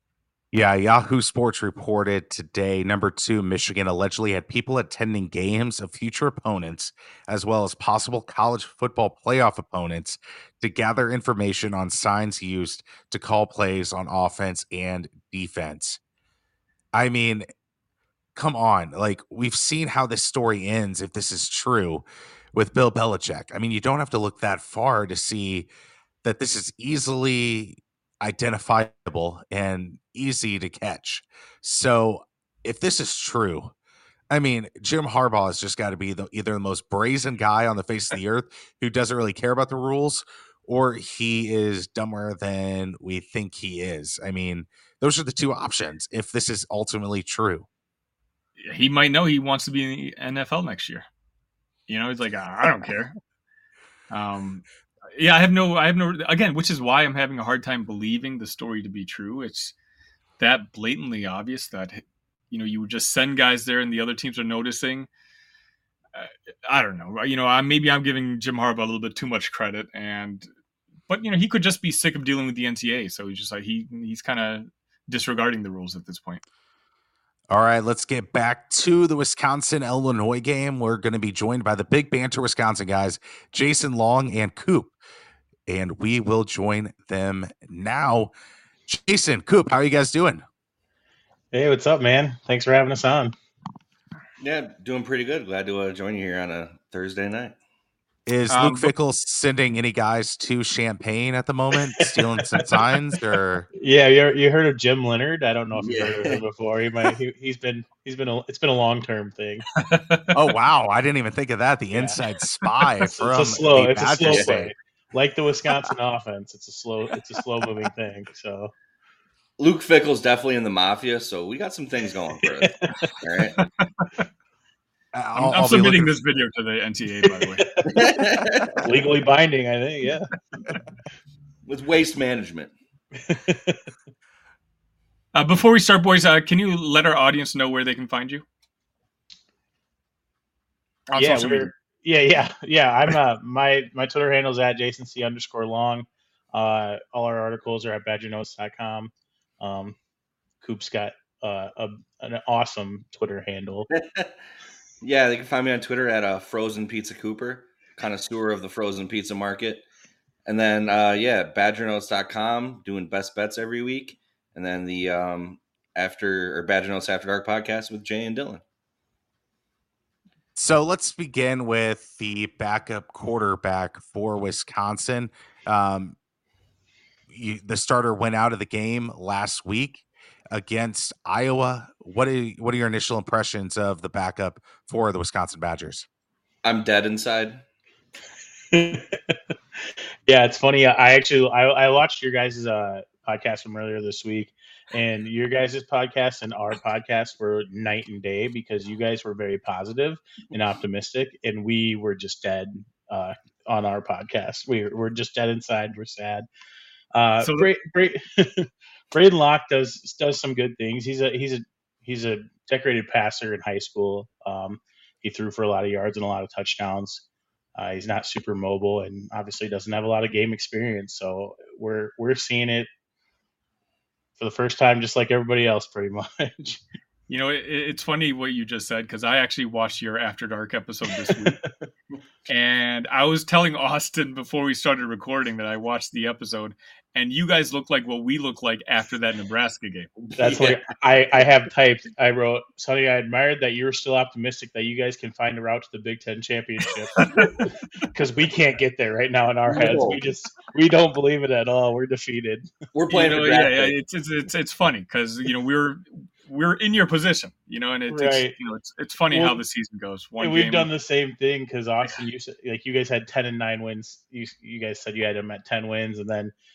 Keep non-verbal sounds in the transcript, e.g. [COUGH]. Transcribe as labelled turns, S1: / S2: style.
S1: Yeah, Yahoo Sports reported today number two, Michigan allegedly had people attending games of future opponents, as well as possible college football playoff opponents, to gather information on signs used to call plays on offense and defense. I mean, come on. Like, we've seen how this story ends, if this is true, with Bill Belichick. I mean, you don't have to look that far to see that this is easily identifiable and easy to catch. So, if this is true, I mean, Jim Harbaugh has just got to be the, either the most brazen guy on the face of the earth who doesn't really care about the rules, or he is dumber than we think he is. I mean, those are the two options if this is ultimately true
S2: he might know he wants to be in the NFL next year. You know, he's like, I don't care. Um, yeah, I have no, I have no, again, which is why I'm having a hard time believing the story to be true. It's that blatantly obvious that, you know, you would just send guys there and the other teams are noticing. Uh, I don't know. You know, I, maybe I'm giving Jim Harbaugh a little bit too much credit, and but you know, he could just be sick of dealing with the NCAA, so he's just like he he's kind of disregarding the rules at this point.
S1: All right, let's get back to the Wisconsin Illinois game. We're going to be joined by the Big Banter Wisconsin guys, Jason Long and Coop, and we will join them now. Jason, Coop, how are you guys doing?
S3: Hey, what's up, man? Thanks for having us on.
S4: Yeah, doing pretty good. Glad to uh, join you here on a Thursday night.
S1: Is um, Luke Fickell sending any guys to Champaign at the moment, stealing some [LAUGHS] signs? Or
S3: yeah, you you heard of Jim Leonhard? I don't know if you've yeah. heard of him before. He might he, has been he's been a it's been a long term thing. [LAUGHS]
S1: oh wow, I didn't even think of that. The yeah. inside spy [LAUGHS]
S3: it's,
S1: from
S3: it's a slow, it's a slow play. Like the Wisconsin offense, it's a slow it's a slow moving thing. So
S4: Luke Fickell's definitely in the mafia, so we got some things going for us. All right.
S2: I'm, I'm submitting this video to the NTA, by
S3: the way. [LAUGHS] Legally binding, I think. Yeah. [LAUGHS]
S4: With waste management. [LAUGHS]
S2: uh, before we start, boys, uh, can you let our audience know where they can find you?
S3: On yeah, yeah, yeah, yeah. I'm uh, my my Twitter handle is at Jason C underscore long. Uh, all our articles are at badgernotes.com. Um, Coop's got uh, a, an awesome Twitter handle.
S4: Yeah, they can find me on Twitter at uh, Frozen Pizza Cooper, connoisseur of the frozen pizza market. And then, uh, yeah, BadgerNotes.com, doing best bets every week. And then the um, after or Badger Notes After Dark podcast with Jay and Dylan.
S1: So let's begin with the backup quarterback for Wisconsin. Um, you, the starter went out of the game last week against Iowa. What are what are your initial impressions of the backup for the Wisconsin Badgers?
S4: I'm dead inside. [LAUGHS]
S3: yeah, it's funny. I actually I, I watched your guys' uh, podcast from earlier this week, and your guys' podcast and our podcast were night and day because you guys were very positive and optimistic, and we were just dead uh, on our podcast. We we're just dead inside. We're sad. Uh, so great, great. [LAUGHS] Braedyn Locke does does some good things. He's a he's a he's a decorated passer in high school. Um, he threw for a lot of yards and a lot of touchdowns. Uh, he's not super mobile and obviously doesn't have a lot of game experience. So we're we're seeing it for the first time, just like everybody else, pretty [LAUGHS] much.
S2: You know, it, it's funny what you just said because I actually watched your After Dark episode this week, [LAUGHS] and I was telling Austin before we started recording that I watched the episode, and you guys look like what we look like after that Nebraska game.
S3: That's [LAUGHS] yeah. what I, I have typed. I wrote, Sunny, I admired that you were still optimistic that you guys can find a route to the Big Ten championship [LAUGHS] because we can't get there right now in our heads. We just we don't believe it at all. We're defeated.
S4: We're playing.
S2: You know, yeah, yeah, it's it's it's, it's funny because you know we're we're in your position, you know, and it, right. it's you know it's it's funny well, how the season goes.
S3: One we've game, done the same thing because Austin, you said like you guys had ten and nine wins. You you guys said you had them at ten wins, and then